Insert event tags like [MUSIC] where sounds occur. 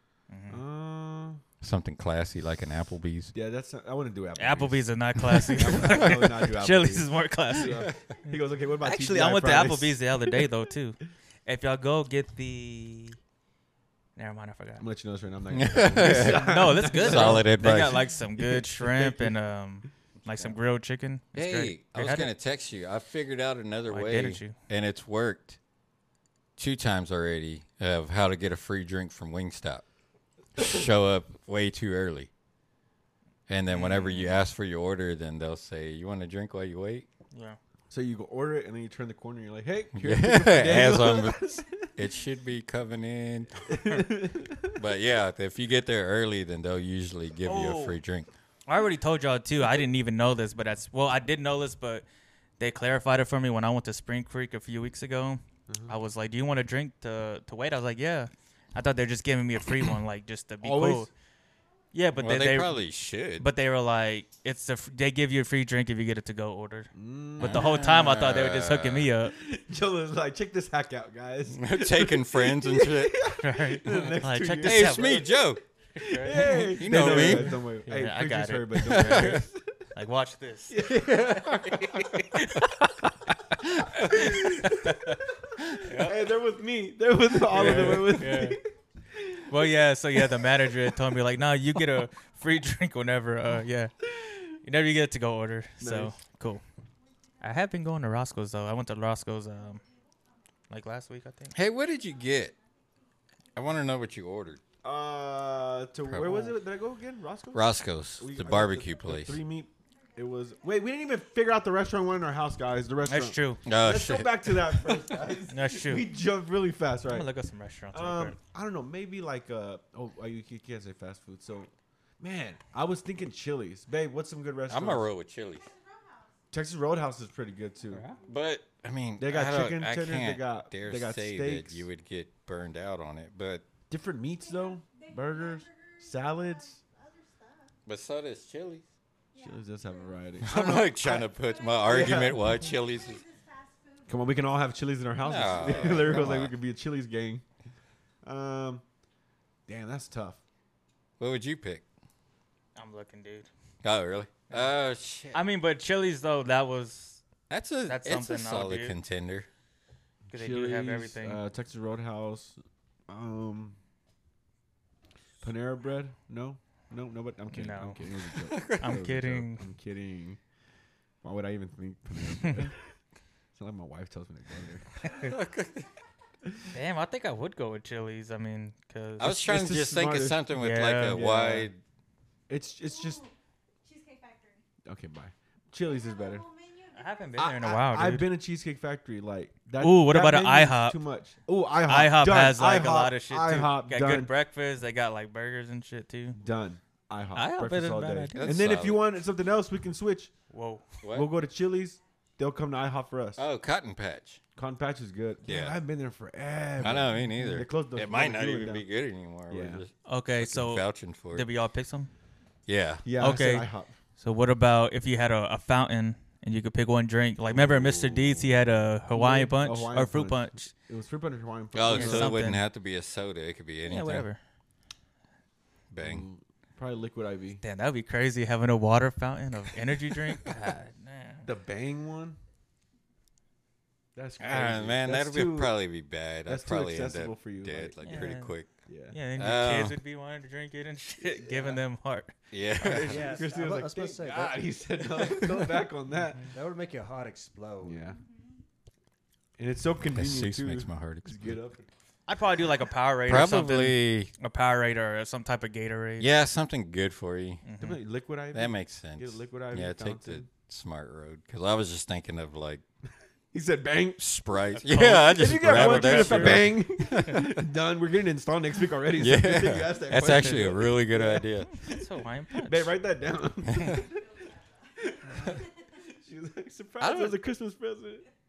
Uh, Something classy like an Applebee's. yeah, that's. Not, I wouldn't do Applebee's. [LAUGHS] Applebee's are not classy. I would definitely not do Mm-hmm. Applebee's. [LAUGHS] [LAUGHS] Chili's is more classy. Yeah. He goes, okay. What about Actually, TGI I went Fridays?" to Applebee's the other day though too. If y'all go get the, never mind, I forgot. I'm gonna let you know this right now. I'm [LAUGHS] not. Gonna do Applebee's. no, [LAUGHS] that's good. though. Solid They advice. got like some good shrimp and um, like some grilled chicken. It's Hey, great. I was had gonna it. text you. I figured out another Why way, didn't you? and it's worked two times already of how to get a free drink from Wingstop. Show up way too early, and then whenever Mm. you ask for your order, then they'll say, "You want a drink while you wait?" Yeah. so you go order it, and then you turn the corner, and you're like, hey, [LAUGHS] here's the ticket for As Daniel. I'm, it should be coming in. but yeah, if you get there early, then they'll usually give you a Oh. free drink. I already told y'all too. I didn't even know this, but that's well, I did know this, but they clarified it for me when I went to Spring Creek a few weeks ago. Mm-hmm. I was like, "Do you want a drink to to wait?" I was like, "Yeah." I thought they're just giving me a free one, like just to be Always? cool. Yeah, but But well, they, they, they probably should. but they were like, "It's a f- they give you a free drink if you get it to go order." But the whole time I thought they were just hooking me up. [LAUGHS] [LAUGHS] Jill is like, check this hack out, [LAUGHS] guys. [LAUGHS] taking [LAUGHS] friends and shit. Right? like, two check hey, this out. it's uh, me, Joe. Hey, [LAUGHS] You know Don't worry, me. guys, Don't worry. Hey, Yeah, I got preachers hurt, it. but don't worry. [LAUGHS] Like, watch this. Hey, they're with me. They're with all of them. They're with me. Well, yeah. So yeah, the manager had told me like, "No, you get a free [LAUGHS] drink whenever." Uh, yeah, you never get to go order. So Nice. cool. I have been going to Roscoe's though. I went to Roscoe's um, like last week, I think. Hey, what did you get? I want to know what you ordered. Uh, to where was it? Did I go again? Roscoe. Roscoe's, We- I the got barbecue the place. Three meat. It was. Wait, we didn't even figure out the restaurant one in our house, guys. The restaurant. That's true. Oh Let's go shit! back to that first, [LAUGHS] guys. That's true. We jumped really fast, I'm right? gonna look up some restaurants. real Um, quick. I don't know. Maybe like uh oh, oh, you you can't say fast food. So, man, I was thinking Chili's, babe. What's some good I'm restaurants? gonna roll with chili, Texas Roadhouse is pretty good too. but I mean, They got I don't- chicken I tenders, they can't got- dare they got say steaks. that you would get burned out on it, but Different meats though, burgers. salads. But so does Chili's. Chili's does have a [LAUGHS] variety. I'm like trying to put [LAUGHS] my argument why Chili's is. Come on, we can all have Chili's in our houses. [LAUGHS] No, Larry was come like, we on. could be a Chili's gang. Um, damn, that's tough. What would you pick? I'm looking, dude. Oh, really? Oh shit. I mean, but Chili's though that was That's a that's That's it's a something I'll solid do. contender. because they do have Chili's, everything. Uh, Texas Roadhouse, um, Panera Bread. No, no, no. But I'm kidding. I'm No. kidding. It was [LAUGHS] a joke. It I'm was a joke. kidding. I'm kidding. Why would I even think Panera [LAUGHS] Bread? it's not like my wife tells me to go there. Damn, I think I would go with Chili's. I mean, because I was trying it's to the just think of smartest- something with like Yeah. a wide. It's it's just Cheesecake Factory. okay. Bye. Chili's is better. I haven't been there in a while, I, dude. have been at Cheesecake Factory. Like that. Ooh, what that about an menu is IHOP? Too much. Ooh, IHOP. IHOP done. has like a IHOP, lot of shit too. IHOP got done. good breakfast. They got like burgers and shit too. done. IHOP. IHOP breakfast isn't all a bad day. idea. And That's then if you solid. want something else, we can switch. Whoa. What? We'll go to Chili's. They'll come to IHOP for us. oh, Cotton Patch. Cotton Patch is good. Yeah, Yeah. I've been there forever. I know, me neither. They closed the- it might the not fuel even be down. good anymore. We're Yeah. just Okay, so, so vouching for did it. we all pick some? Yeah. Yeah. Okay. Okay. I said IHOP. So what about if you had a, a fountain and you could pick one drink? Like remember Mr. Deeds, he had a Hawaiian punch Hawaiian or fruit punch. punch. It was fruit butter Hawaiian. Oh, punch. so it something. wouldn't have to be a soda. It could be anything. Yeah, whatever. Mm, Bang. Probably liquid IV. Damn, that would be crazy having a water fountain of energy [LAUGHS] drink. God, damn. The Bang one. That's crazy. Ah, man, That's that'll be too- probably be bad. that's I'd too probably end accessible up for you, dead like- like, pretty [LAUGHS] Yeah. quick. Yeah. Yeah, then your Oh. kids would be wanting to drink it and shit, giving them heart. [LAUGHS] Yeah. Yes, Christine I was like, wa- I was about to "Thank say, God," that- he said, no, [LAUGHS] go back on that. That would make your heart Mm-hmm. explode. Yeah. And it's so convenient too. heart Just get up. I'd probably do like a Powerade or something. Probably. A Powerade or some type of Gatorade. Yeah, something good for you. Definitely Liquid IV. That makes sense. Get a liquid IV yeah, take the fountain. smart road because I was just thinking of like he said, [LAUGHS] "Bang." Sprite. Yeah, I just you got one dude grabbed that. if I shit. bang, [LAUGHS] done. We're getting installed next week already. So Yeah, good thing [LAUGHS] you asked that that's question. actually a really good idea. That's [LAUGHS] Hawaiian punch. [LAUGHS] Babe, write that [LAUGHS] down. [LAUGHS] she was like, I surprise, don't- it was a Christmas present.